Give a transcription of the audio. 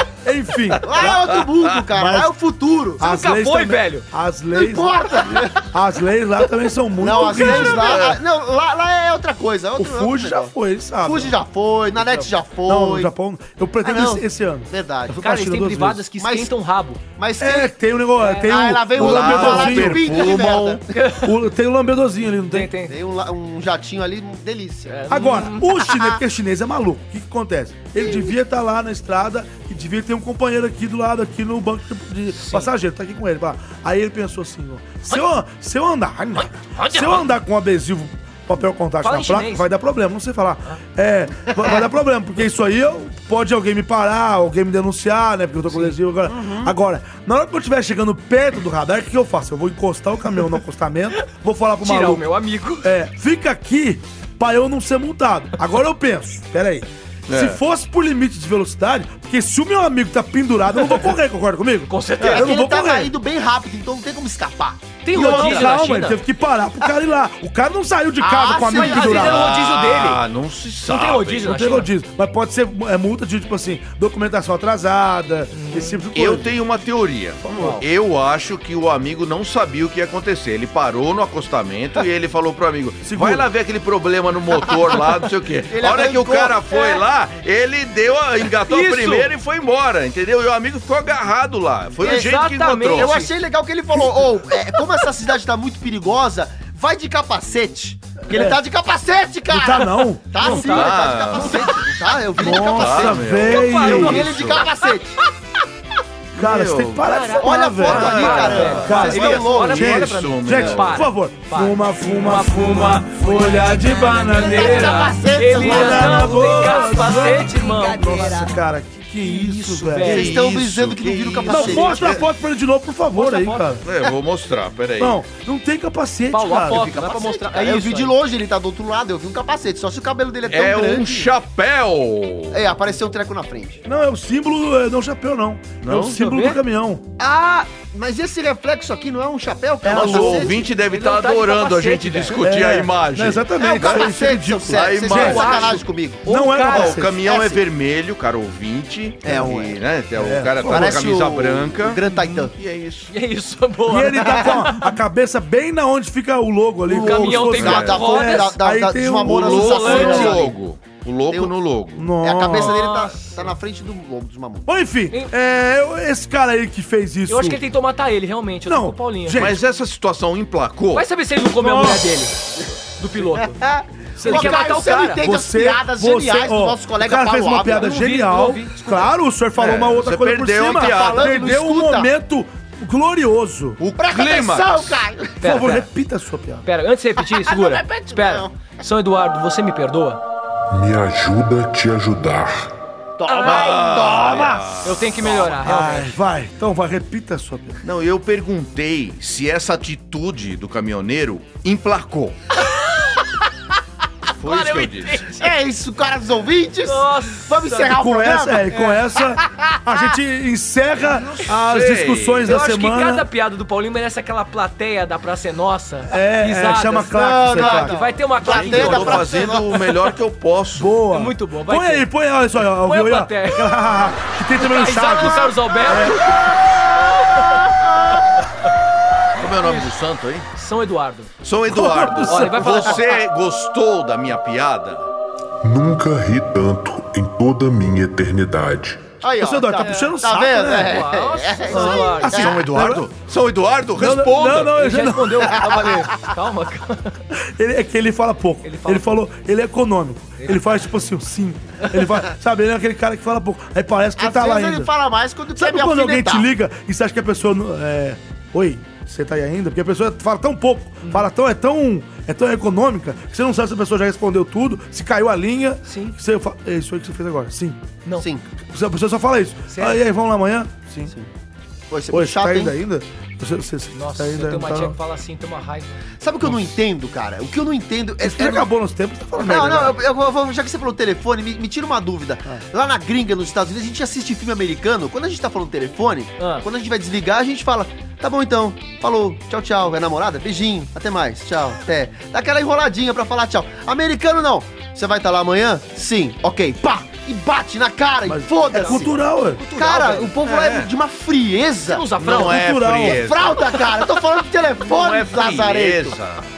Enfim. Lá é outro mundo, cara. Lá é o futuro. as nunca leis foi, também- velho? As Não leis, importa! as leis lá também são muito Não, às vezes rígidas. lá. ah, Não, lá, lá é outra coisa. é O outro- Fuji outro já negócio. foi, ele sabe. Fuji já foi, na net já foi. Não, no Japão... Eu pretendo Ah, não. esse, esse ano. Verdade. Eu fui pra Cara, eles China têm duas privadas vezes. que Mas- esquentam o rabo. Mas quem. É, tem um negócio... Tem ah, um, ela veio um lá falar de lambedozinho. pinga de merda. O- tem o lambedozinho ali, não tem? tem. Tem um, la- um jatinho ali, um delícia. É. Agora, Hum. o chinês, porque o chinês é maluco. O que, que acontece? Ele devia estar lá na estrada e devia ter um companheiro aqui do lado, aqui no banco de passageiro, tá aqui com ele. pá. Aí ele pensou assim, ó, se eu, se eu andar, se eu andar com adesivo papel contato Fala na em placa, chinês. Ah. vai dar problema, não sei falar. É, vai, vai dar problema, porque isso aí eu, pode alguém me parar, alguém me denunciar, né, porque eu tô com adesivo agora. Uhum. Agora, na hora que eu estiver chegando perto do radar, o que, que eu faço? Eu vou encostar o caminhão no acostamento, vou falar pro Tirar maluco, o meu amigo. é, fica aqui pra eu não ser multado. Agora eu penso, peraí. É. Se fosse por limite de velocidade, porque se o meu amigo tá pendurado, eu não vou correr, concorda comigo? Com certeza. Eu É que não ele vou tava correr. indo bem rápido, então não tem como escapar. Tem E outra, rodízio na calma, ele China? teve que parar pro cara ir lá. O cara não saiu de casa Ah, com É o amigo sim, mas Às vezes era pendurado. o rodízio dele. Ah, não se Não sabe. tem rodízio Não na tem né? China? rodízio. Mas pode ser é, multa de, tipo assim, documentação atrasada, esse tipo de coisa. Eu tenho uma teoria. Eu acho que o amigo não sabia o que ia acontecer. Ele parou no acostamento e ele falou pro amigo: Segura. vai lá ver aquele problema no motor lá, não sei o quê. Ele a hora que o arrancou. cara foi lá, ele deu a, engatou a primeira e foi embora, entendeu? E o amigo ficou agarrado lá. Foi o jeito que Exatamente. encontrou. Eu achei legal que ele falou, ô, é, como essa cidade tá muito perigosa, vai de capacete. Porque ele tá de capacete, cara. É. Não tá, não. Tá sim, ele tá de capacete, não tá? Eu vi ele de Nossa, capacete. Eu vi velho. ele de capacete. Tá Cara, você tem que parar de Olha fumar, a foto ali, velho. cara. Cara, Vocês estão olha, loucos. olha Gente, pra mim. Gente, Para. por favor. Para. Fuma, fuma, fuma, folha de bananeira. Capacete, Ele mano. Manda na anda boca. sem capacete, irmão. Nossa, cara, que, que isso, isso, velho. velho. Vocês estão É isso, dizendo que não que viram isso. Não, capacete. mostra a foto pra ele de novo, por favor, aí, cara. É, eu vou mostrar, peraí. Não, não tem capacete, Paulo, a cara. foto, né? dá pra mostrar. É É Cara, eu vi de aí. longe, ele tá do outro lado, eu vi um capacete. Só se o cabelo dele é tão é um grande. chapéu. É, apareceu um treco na frente. Não, é o símbolo, é, não é o chapéu, não. É o símbolo do caminhão. Ah, Mas esse reflexo aqui não é um chapéu, cara? Nossa, É um o cacete. ouvinte deve Ele não estar tá de adorando a capacete, gente velho. discutir a imagem. É, Não, É um exatamente. isso é capacete, seu ridículo. Sérgio. Vocês Lá estão de embaixo. sacanagem comigo. Não é Ó, normal. o caminhão é Esse- vermelho, cara, ouvinte. É, um- E, né, tem o é. cara com a Parece camisa o- branca. o Gran Titan. E é isso. E é isso, boa. E ele tá com a cabeça bem na onde fica o logo ali. O caminhão tem Da, da, rodas, da, da, aí da, tem um dos o- mamonas o dos Logo volante. assassinos no ali. logo. O louco Tem o- no logo. É, a Nossa. cabeça dele tá, tá na frente do lobo dos mamonas. Bom, enfim, é, eu- esse cara aí que fez isso. Eu acho que ele tentou matar ele, realmente. Eu tô Não, com o Paulinho. gente, Mas essa situação emplacou. Vai saber se ele não comeu a mulher dele. Do piloto. Você quer matar o você não cara. entende as piadas geniais do ó, nosso colega O cara fez uma Ávila. piada não vi, genial. não vi, desculpa. claro, o senhor falou É, uma outra você coisa perdeu por cima. a piada. Falando, não perdeu um escuta. momento glorioso. O Presta clima. atenção, Caio. Por favor, pera. repita a sua piada. Pera, antes de repetir, segura. repete, Pera. não. São Eduardo, você me perdoa? Me ajuda a te ajudar. Eu tenho que melhorar, realmente. Ai, vai. Então vai, repita a sua piada. Não, eu perguntei se essa atitude do caminhoneiro emplacou. Foi isso que eu disse. É isso, caras ouvintes. Vamos encerrar o Com programa? essa, é, com essa, a gente encerra as sei. discussões Eu da acho que cada semana. piada do Paulinho merece aquela plateia da Praça é Nossa. É, é, risadas. chama Não, claque, não, claque. Que vai ter uma claque. Plateia Eu da tô pra- fazendo o melhor que eu posso. Boa. É muito bom, vai Põe ter. aí, põe aí, olha só. ó, Põe a viu aí, ó? plateia. que tem também no Risada do Chaves. Carlos Alberto. Como é o nome do santo aí? São Eduardo. Sou Eduardo. Olha, ele vai falar- Você gostou da minha piada? Nunca ri tanto em toda a minha eternidade. Aí, ó, Seu Eduardo, tá puxando o saco, vendo? né? É. São Eduardo. Assim, um São Eduardo? São Eduardo, responda! Não, não, Ele eu já já não. respondeu. Calma, Ale. calma, calma. Ele, é que ele fala pouco. Ele, Ele fala falou, ele é econômico. Ele, faz tipo assim, um sim. Ele faz, sabe, ele é aquele cara que fala pouco. Aí parece que Às tá lá vezes ele ainda. fala mais quando quer Sabe me quando alguém te alfinetar. liga e você acha que a pessoa. não- É, Oi, você tá aí ainda? Porque a pessoa fala tão pouco, fala tão, é tão. É tão econômica que você não sabe se a pessoa já respondeu tudo, se caiu a linha. Sim. Você fala, é isso aí que você fez agora. Sim. Não. Então, Sim. Você- A pessoa só fala isso. Sério? Ah, e aí, vamos lá amanhã? Sim. Pô, você é Oi, muito você tá chato, hein? ainda ainda? Você, você, você Nossa, tá eu ainda tenho uma tá- tia que fala assim, tem uma raiva. Sabe o que eu não entendo, cara? O que eu não entendo é... Isso já é no- acabou nos tempos, tá falando Não, merda Ah. não, agora. eu, eu vou- já que você falou telefone, me, me tira uma dúvida. Lá na gringa, nos Estados Unidos, a gente assiste filme americano. Quando a gente tá falando telefone, Ah. quando a gente vai desligar, a gente fala: tá bom então, falou, tchau, tchau. É namorada? Beijinho, até mais, tchau, até. Dá aquela enroladinha pra falar tchau. Americano não. Você vai estar lá amanhã? Sim, ok, pá! E bate na cara, e Mas foda-se. É cultural, ué. Cara, o povo lá é de uma frieza. Não usa fralda? Não é cultural. É frieza. fralda, cara. Eu tô falando de Não telefone, é Lazareto. frieza.